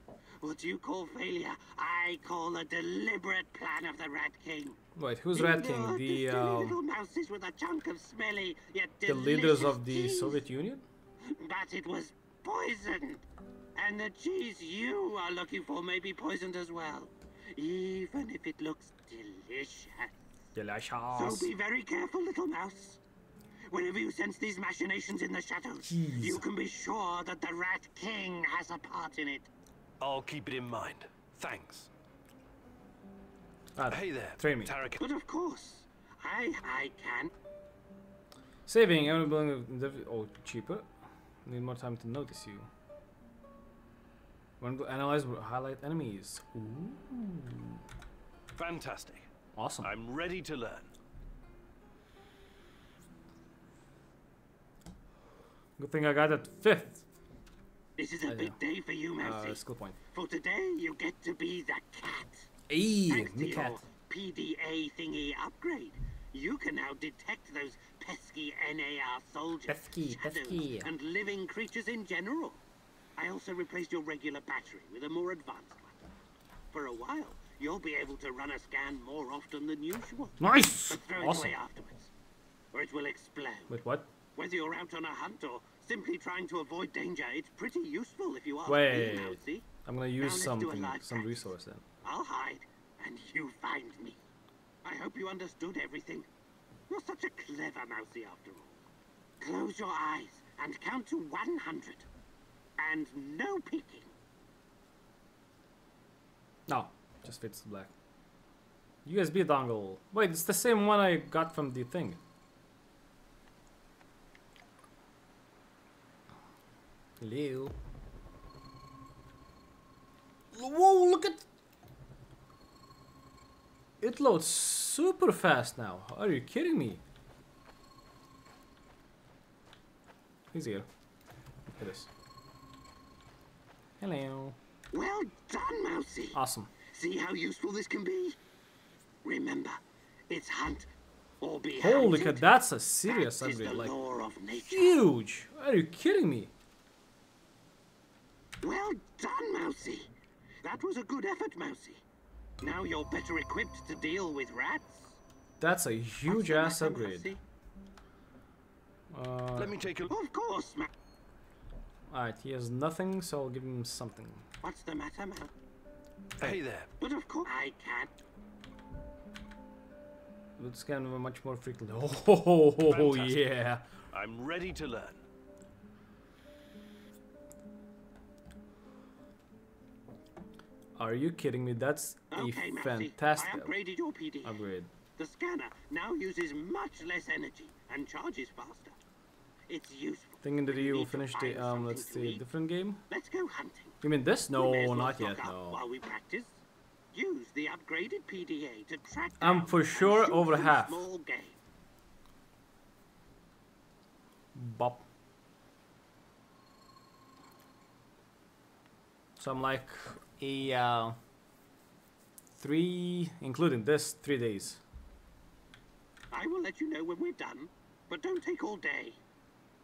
What you call failure, I call a deliberate plan of the Rat King. Wait, who's You Rat King? The uh, little mouses with a chunk of smelly yet the leaders of the cheese. Soviet Union? But it was poisoned. And the cheese you are looking for may be poisoned as well. Even if it looks delicious. So be very careful, little mouse. Whenever you sense these machinations in the shadows, Jeez. you can be sure that the Rat King has a part in it. I'll keep it in mind. Thanks. Ah, Hey there, train me. Tarek. But of course, I I can. Saving every building of the oh cheaper. Need more time to notice you. When to analyze highlight enemies. Ooh. Fantastic. Awesome. I'm ready to learn. Good thing I got that fifth This is a I big know. day for you, Mousy. uh, skill point. For today, you get to be the cat. Hey, Thanks to me your cat. PDA thingy upgrade, you can now detect those pesky NAR soldiers, Pesky, shadows, pesky. and living creatures in general. I also replaced your regular battery with a more advanced one. For a while, you'll be able to run a scan more often than usual. Nice. But throw it away afterwards, or it will explode. Wait, what? Whether you're out on a hunt or simply trying to avoid danger, it's pretty useful if you are. Wait. me. I'm gonna use let's do a something, some practice. resource then. I'll hide, and you find me. I hope you understood everything. You're such a clever mousy after all. Close your eyes and count to 100. And no peeking. No, just fits the black. USB dongle. Wait, it's the same one I got from the thing. Hello. Whoa, look at... It loads super fast now. Are you kidding me? He's here. Look at this. Hello. Well done, mousy. Awesome. See how useful this can be? Remember, it's hunt or be Holy hunted. cow, that's a serious That is upgrade. the Like, law of huge. Are you kidding me? Well done, Mousy. That was a good effort, Mousy. Now you're better equipped to deal with rats. That's a huge the ass upgrade. Uh, Let me take a Of course, Ma- Alright, he has nothing, so I'll give him something. What's the matter, Mouse? Hey there. But of course I can't. Let's scan him much more frequently. Oh, Fantastic. yeah. I'm ready to learn. Are you kidding me? That's Okay, a Mousy. fantastic I upgraded your PDA. upgrade. The scanner now uses much less energy and charges faster. It's useful. Thinking that when you will need finish find the um. Let's see, eat. different game. Let's go hunting. You mean this? No, well not yet. No. While we practice, use the upgraded PDA to track I'm for sure over half. Bop. So I'm like a uh, three, including this, three days. I will let you know when we're done, but don't take all day.